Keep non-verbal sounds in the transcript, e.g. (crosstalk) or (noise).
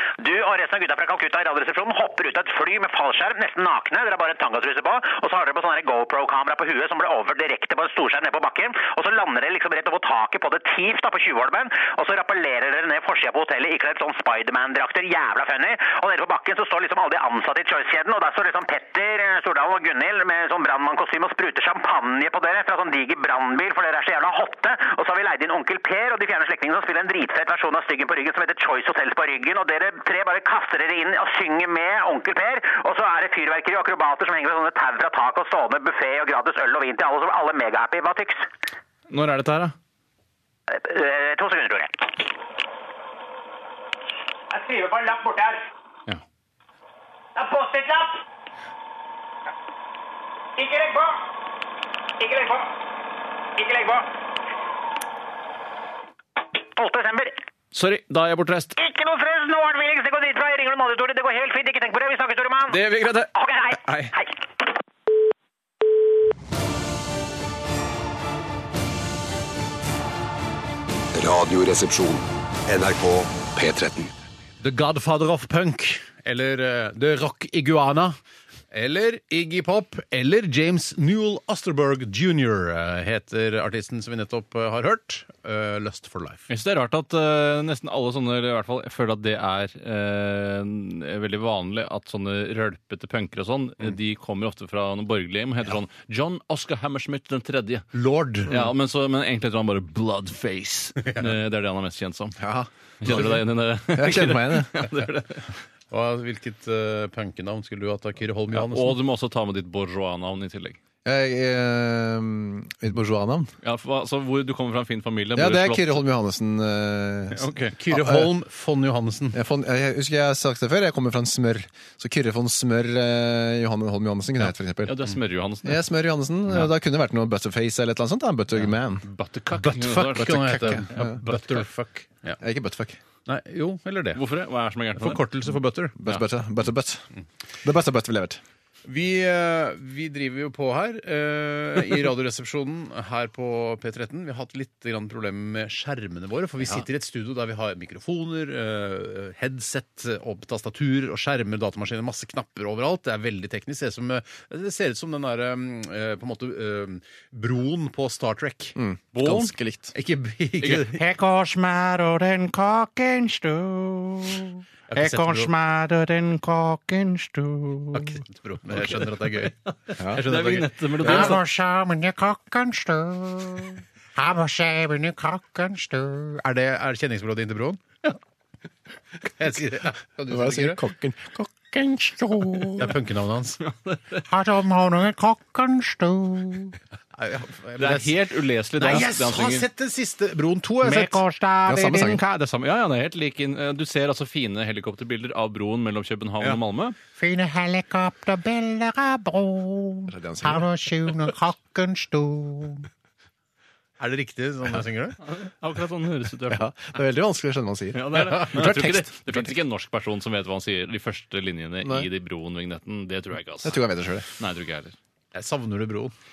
Du og resten av gutta fra Calcutta i Radioresepsjonen hopper ut av et fly med fallskjerm, nesten nakne. Dere har bare tangatruse på, og så har dere på sånne her GoPro-kamera på huet som ble overført direkte på en storskjerm nede på bakken. Og så lander dere liksom rett over taket på det tivt da på Tjuvholmen, og så rappellerer dere ned forsida på hotellet ikledd sånn Spiderman-drakter. Jævla funny. Og nede på bakken så står liksom alle de ansatte i Choice-kjeden, og der står liksom Petter eh, Stordalen og Gunhild med sånn brannmannkostyme og spruter champagne på dere fra sånn diger brannbil, for dere er så jævla hotte. Og så har vi leid inn onkel Per og de fjerne slektningene som spiller en dritfett versjon av Styggen på ryggen som heter Choice Hotels på ryggen, og dere tre bare kaster dere inn og synger med onkel Per, og så er det fyrverkeri og akrobater som henger ved sånne tau fra taket og stående buffé og gratis øl og vin til alle, så alle er megahappy. Hva tyks? Når er dette her, da? Eh, to sekunder, Tore. Jeg skriver på en lapp borte her. Ja. Det er Post-It-lapp! Ikke legg på! Ikke legg på! Ikke legg på! 12. desember. Sorry, da er jeg bortreist. Ikke noe stress! Nå er det Felix. Det går dritbra. Jeg ringer om andre, Tore. Det går helt fint. Ikke tenk på det. Vi snakkes, Tore mann. Det vi greide. Ok, hei. Hei. hei. Radioresepsjon. NRK P13. The Godfather of Punk, eller eh, The Rock Iguana, eller Iggy Pop, eller James Newell Osterberg jr. eh, heter artisten som vi nettopp eh, har hørt. eh, Lust for Life. Jeg synes det er rart at eh, nesten alle sånne eller i hvert fall, jeg føler at det er eh, veldig vanlig at sånne rølpete punkere og sånn, Mm. de kommer ofte fra noen borgerlige hjem og heter sånn John Oscar Hammersmith den tredje. Mm. Lord. Ja, men, så, men egentlig heter han bare (laughs) Bloodface. Eh, Det er det han er mest kjent som. Ja. Kjenner du deg igjen i det? Jeg kjenner meg igjen, jeg. (laughs) Ja, det er det. Hva- hvilket eh, punkenavn skulle du hatt da, Kyrre Holm Johannessen? Og du må også ta med ditt bourgeois-navn i tillegg. jeg eh, mitt bourgeois-navn? Ja, for, altså, hvor du kommer fra en fin familie. Ja, bor det i er slott. Kyrre Holm Johannessen. eh, Ok. Kyrre Holm von Johannessen. Jeg, fon, jeg husker jeg har sagt det før, jeg kommer fra en smør. Så Kyrre von Smør eh, Johan Holm Johannessen kunne jeg hett, for eksempel. Ja, du er Smør-Johansen. Jeg er Smør Johannessen. og Da kunne det vært noe Butterface eller et eller annet sånt. da. Butterman. Buttercuck. Buttfuck kan det hete. Buttercuck, ja. Ja, butterfuck. Ja. Eh, Ikke Buttfuck. Nei, jo, eller det. Hvorfor det? Hva er det som er gærent med det? Forkortelse for butter. Butt, butter, butter, butt. Det beste butt vi levert. Vi, eh, vi driver jo på her eh, (laughs) i Radioresepsjonen her på P13. Vi har hatt litt grann problemer med skjermene våre, for vi sitter i et studio der vi har mikrofoner, eh, headset og tastaturer og skjermer, datamaskiner, masse knapper overalt. Det er veldig teknisk. Det ser, som, eh, det ser ut som den derre eh, på en måte eh, broen på Star Trek. Mm. Ganske likt. Ikke, ikke, ikke Jeg går smart, og den kokken sto. Jeg sett går noe- smart, og den kokken sto. bro, men jeg skjønner at det er (laughs) gøy. Jeg Det skjønner er at det er gøy. vignettemelodien. Jeg så- går sammen, og kokken sto. Jeg går sammen, og kokken sto. Er det er det kjenningsmelodien til broen? (laughs) Jeg sier det. Kan du Hva er det si sier det? kokken? Kok Kokken sto. Det er punkenavnet hans. Har de noen kokken sto? Det er helt uleselig. Nei, dansk, jeg det han har synger. sett den siste Broen 2 har Vi jeg sett. går Ja, stadig samme sang. din Ja, det er samme. Ja, ja, det er helt lik inn. Eh, Du ser altså fine helikopterbilder av broen mellom København og Malmö. Fine helikopterbilder av broen. det det han sier? Har du sjuende kokken sto? (laughs) Er det riktig sånn jeg synger det? Akkurat sånn høres ut. i hvert ja, fall. det er veldig vanskelig å skjønne hva han sier. Ja, (laughs) det er det. Klar Men jeg tror ikke det, tekst. det finnes ikke en norsk person som vet hva han sier de første linjene Nei. i de broen-vignetten. Det tror jeg ikke. Jeg Altså. tror han vet det sjøl. Nei, jeg tror ikke jeg heller. Jeg savner det, Broen.